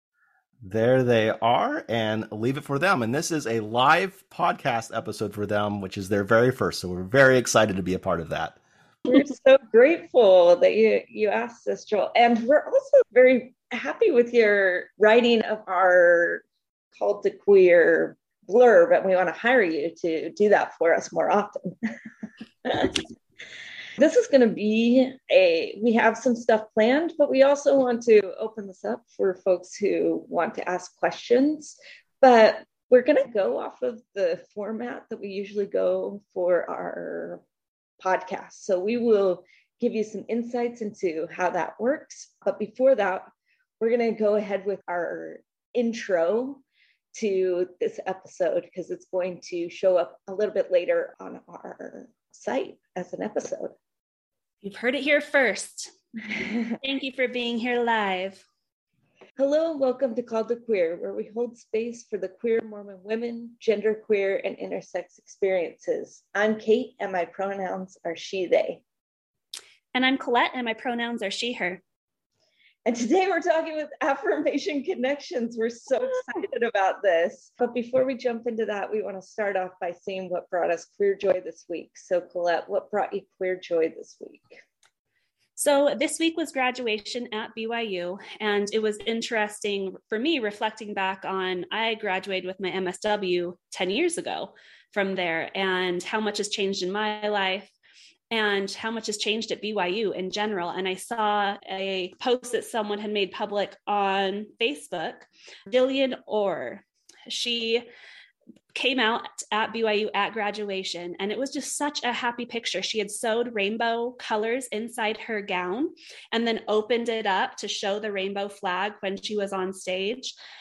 there they are and leave it for them. And this is a live podcast episode for them, which is their very first. So we're very excited to be a part of that. We're so grateful that you you asked this, Joel. And we're also very happy with your writing of our called to queer blurb, and we want to hire you to do that for us more often. this is going to be a we have some stuff planned but we also want to open this up for folks who want to ask questions. But we're going to go off of the format that we usually go for our podcast. So we will give you some insights into how that works. But before that we're going to go ahead with our intro to this episode because it's going to show up a little bit later on our site as an episode. You've heard it here first. Thank you for being here live. Hello, and welcome to Called to Queer, where we hold space for the queer Mormon women, genderqueer, and intersex experiences. I'm Kate, and my pronouns are she, they. And I'm Colette, and my pronouns are she, her. And today we're talking with Affirmation Connections. We're so excited about this. But before we jump into that, we want to start off by seeing what brought us queer joy this week. So, Colette, what brought you queer joy this week? So, this week was graduation at BYU, and it was interesting for me reflecting back on I graduated with my MSW 10 years ago from there and how much has changed in my life and how much has changed at BYU in general. And I saw a post that someone had made public on Facebook. Jillian Orr, she came out at BYU at graduation, and it was just such a happy picture. She had sewed rainbow colors inside her gown and then opened it up to show the rainbow flag when she was on stage.